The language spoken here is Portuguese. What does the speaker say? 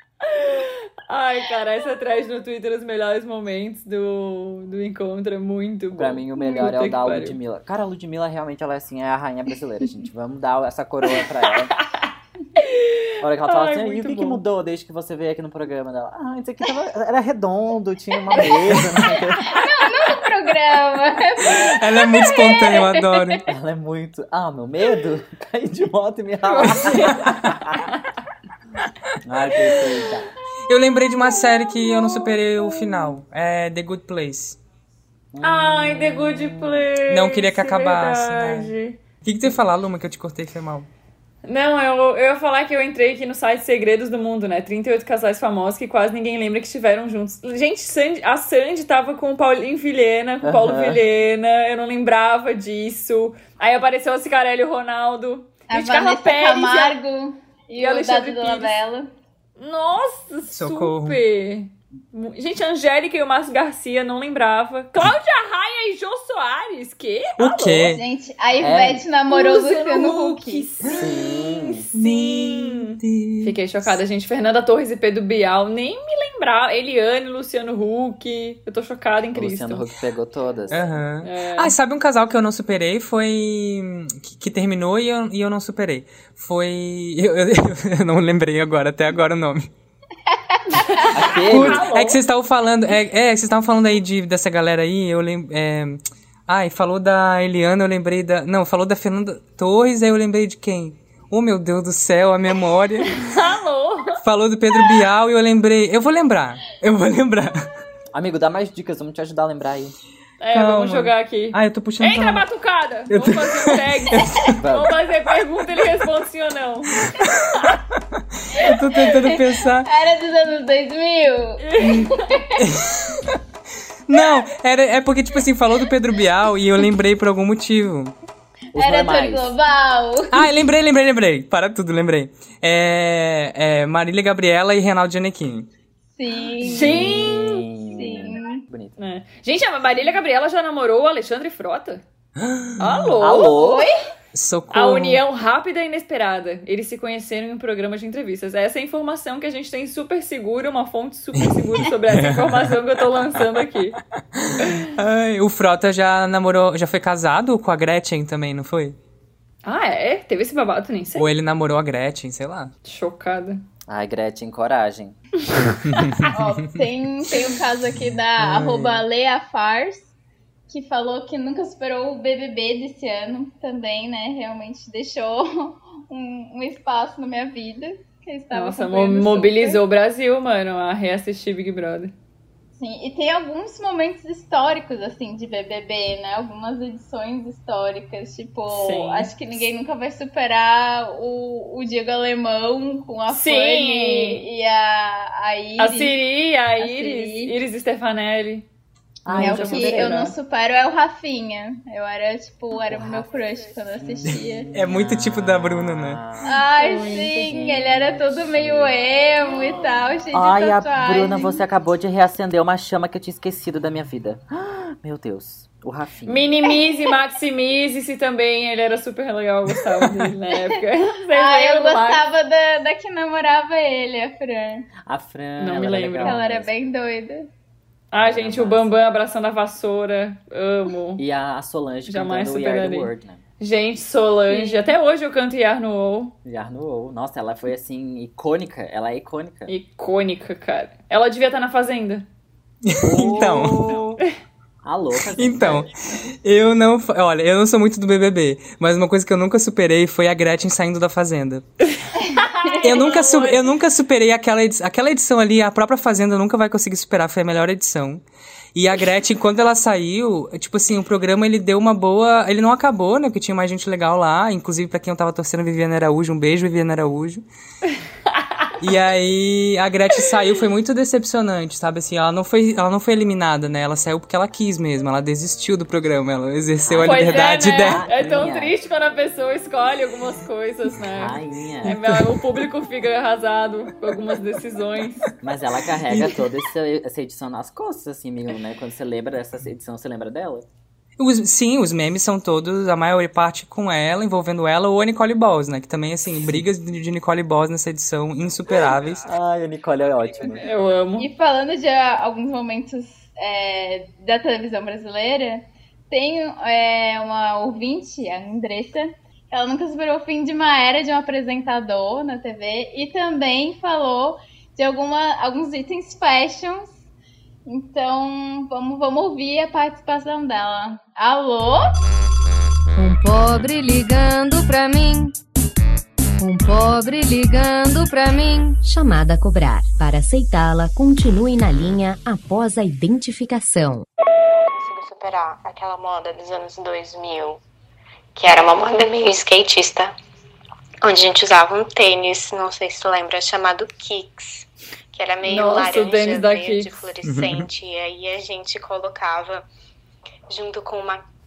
Ai, cara, essa traz no Twitter os melhores momentos do, do encontro. É muito bom. Pra mim, o melhor Puta é o que da pariu. Ludmilla. Cara, a Ludmilla realmente ela é assim, é a rainha brasileira, gente. Vamos dar essa coroa pra ela. A hora que ela fala Ai, assim, e o muito que, que bom. mudou desde que você veio aqui no programa dela? Ah, isso aqui tava, era redondo, tinha uma mesa, não sei o quê. No programa. Ela é muito espontânea, eu adoro. Ela é muito. Ah, meu medo? Cair de moto e me ralar. Ai, perfeita. Eu lembrei de uma série que eu não superei o final. É The Good Place. Ai, The Good Place. é Não queria que acabasse, né? verdade. O que, que tu ia falar, Luma, que eu te cortei, foi mal? Não, eu, eu ia falar que eu entrei aqui no site Segredos do Mundo, né? 38 casais famosos que quase ninguém lembra que estiveram juntos. Gente, Sandy- a Sandy tava com o Paulinho Vilhena, com o Paulo Aham. Vilhena, eu não lembrava disso. Aí apareceu a Cicarelli e o Ronaldo. A Gente, Carla Vanessa Pérez. Camargo e, e o Alexandre Dado Pires. Dolabella. Nossa, Socorro. super! Gente, a Angélica e o Márcio Garcia, não lembrava. Cláudia Raia e Jô Soares, que? O né? quê? Gente, a Ivete namorou o Luciano Huck. Huck. Sim, Meu sim. Deus. Fiquei chocada, gente. Fernanda Torres e Pedro Bial, nem me lembrava. Eliane, Luciano Huck. Eu tô chocada em O Cristo. Luciano Huck pegou todas. Aham. É. Ah, sabe um casal que eu não superei? Foi. que, que terminou e eu, e eu não superei. Foi. Eu, eu- eu não lembrei agora, até agora o nome. Aquele, Putz, é que vocês estavam falando. É, é, vocês estavam falando aí de, dessa galera aí, eu lembro. ai, falou da Eliana, eu lembrei da. Não, falou da Fernanda Torres, aí eu lembrei de quem? Oh meu Deus do céu, a memória. Alô? falou do Pedro Bial e eu lembrei. Eu vou lembrar. Eu vou lembrar. amigo, dá mais dicas, vamos te ajudar a lembrar aí. É, Calma. vamos jogar aqui. Ah, eu tô puxando. Entra, pra- batucada! Eu Vamos fazer um tag. Vamos Vamos. fazer pergunta, ele responde sim ou não. eu tô tentando pensar. Era dos anos 2000. Não, era, é porque, tipo assim, falou do Pedro Bial e eu lembrei por algum motivo. Os era normais. Tour Global. Ah, lembrei, lembrei, lembrei. Para tudo, lembrei. É, é Marília Gabriela e Reinaldo Giannettini. Sim. Sim! Sim. Bonito. É. Gente, a Marília Gabriela já namorou o Alexandre Frota? Alô? Alô? Oi? Socorro. A união rápida e inesperada. Eles se conheceram em um programa de entrevistas. Essa é a informação que a gente tem super segura, uma fonte super segura sobre essa informação que eu tô lançando aqui. Ai, o Frota já namorou, já foi casado com a Gretchen também, não foi? Ah, é? Teve esse babado? Nem sei. Ou ele namorou a Gretchen, sei lá. Chocada. Ai, Gretchen, coragem. Ó, tem, tem o caso aqui da arroba Lea Fars, que falou que nunca superou o BBB desse ano também, né? Realmente deixou um, um espaço na minha vida. Que eu estava Nossa, mo- acompanhando super. mobilizou o Brasil, mano, a reassistir Big Brother. Sim, e tem alguns momentos históricos, assim, de BBB, né? Algumas edições históricas, tipo, Sim. acho que ninguém nunca vai superar o, o Diego Alemão com a Sim. Fanny e a, a A Iris. Siri, a A Iris, Siri. Iris Stefanelli. Ah, é eu o já que superei, eu né? não supero é o Rafinha. Eu era, tipo, era o meu crush quando eu assistia. É muito tipo da Bruna, né? Ai, Muito, sim, gente. ele era todo meio emo e tal, cheio de Ai, a tatuagem. Bruna, você acabou de reacender uma chama que eu tinha esquecido da minha vida. Ah, Meu Deus, o Rafinha. Minimize, maximize-se também. Ele era super legal, eu gostava dele na época. Você Ah, eu lembra do Max? gostava da, da que namorava ele, a Fran. A Fran, Não ela me era lembro. legal Ela era mesmo. bem doida. Ah, gente, o Bambam abraçando a vassoura. Amo. E a a Solange Jamais cantando We Are The superarei. World, né? Gente, Solange. Sim. Até hoje eu canto Yar no O. Já no ou. Nossa, ela foi assim, icônica. Ela é icônica. Icônica, cara. Ela devia estar na Fazenda. Então. Oh. Alô, Casimiro. Então, eu não. fa- Olha, eu não sou muito do BBB, mas uma coisa que eu nunca superei foi a Gretchen saindo da Fazenda. Eu nunca, su- eu nunca superei aquela edição. Aquela edição ali, a própria Fazenda nunca vai conseguir superar, foi a melhor edição. E a Gretchen, quando ela saiu, tipo assim, o programa ele deu uma boa. Ele não acabou, né? Porque tinha mais gente legal lá. Inclusive, pra quem eu tava torcendo, Viviana Araújo. Um beijo, Viviana Araújo. E aí a Gretchen saiu, foi muito decepcionante, sabe? Assim, ela não foi, ela não foi eliminada, né? Ela saiu porque ela quis mesmo, ela desistiu do programa, ela exerceu a pois liberdade é, né? dela. É tão Minha. triste quando a pessoa escolhe algumas coisas, Ah, né? Rainha. É, mas o público fica arrasado com algumas decisões. Mas ela carrega toda essa, essa edição nas costas, assim, mesmo, né? Quando você lembra dessa edição, você lembra dela? Os- sim, os memes são todos, a maior parte com ela, envolvendo ela ou a Nicole Balls, né? Que também, assim, brigas de de Nicole Balls nessa edição insuperáveis. Ai, a Nicole é ótima. Eu amo. E falando de ah, alguns momentos é, da televisão brasileira, tem é, uma ouvinte, a Andressa, ela nunca superou o fim de uma era de um apresentador na TV e também falou de alguma, alguns itens fashions. Então, vamos, vamos ouvir a participação dela. Alô? Um pobre ligando pra mim. Um pobre ligando pra mim. Chamada a cobrar. Para aceitá-la, continue na linha após a identificação. consigo superar aquela moda dos anos 2000, que era uma moda meio skatista, onde a gente usava um tênis, não sei se tu lembra, chamado Kicks, que era meio Nossa, o laranja, tênis verde, da Kicks. Uhum. fluorescente, e aí a gente colocava junto com uma